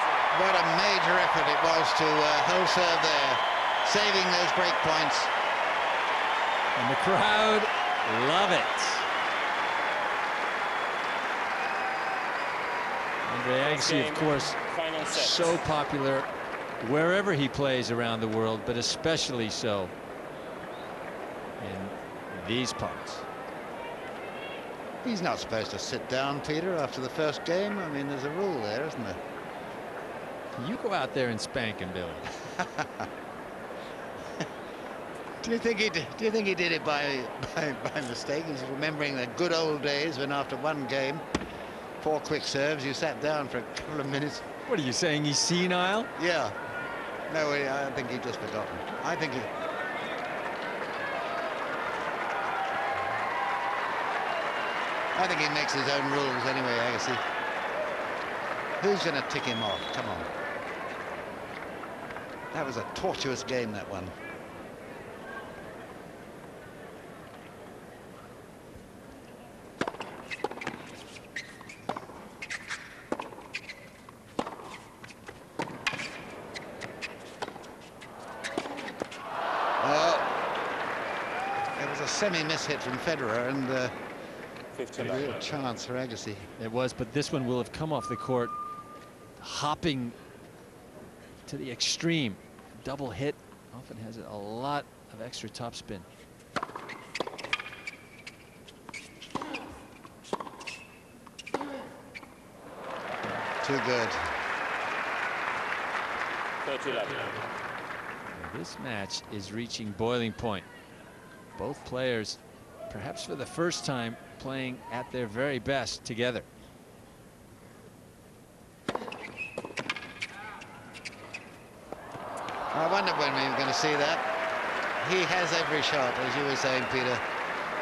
effort it was to uh, hold serve there, saving those break points. And the crowd love it. Andre Agassi, of course, so popular wherever he plays around the world, but especially so in these parts. He's not supposed to sit down, Peter, after the first game. I mean, there's a rule there, isn't there? You go out there and spank him, Billy. do you think he did, do you think he did it by, by by mistake? He's remembering the good old days when after one game, four quick serves, you sat down for a couple of minutes. What are you saying? He's senile? Yeah. No, I think he just forgotten. I think he. I think he makes his own rules anyway, Agassi. Who's going to tick him off? Come on. That was a tortuous game, that one. It was a semi-miss hit from Federer, and uh, a real chance for Agassi. It was, but this one will have come off the court hopping to the extreme. Double hit often has a lot of extra topspin. Too good. 30 left. This match is reaching boiling point. Both players, perhaps for the first time, playing at their very best together. I wonder when we were going to see that. He has every shot, as you were saying, Peter.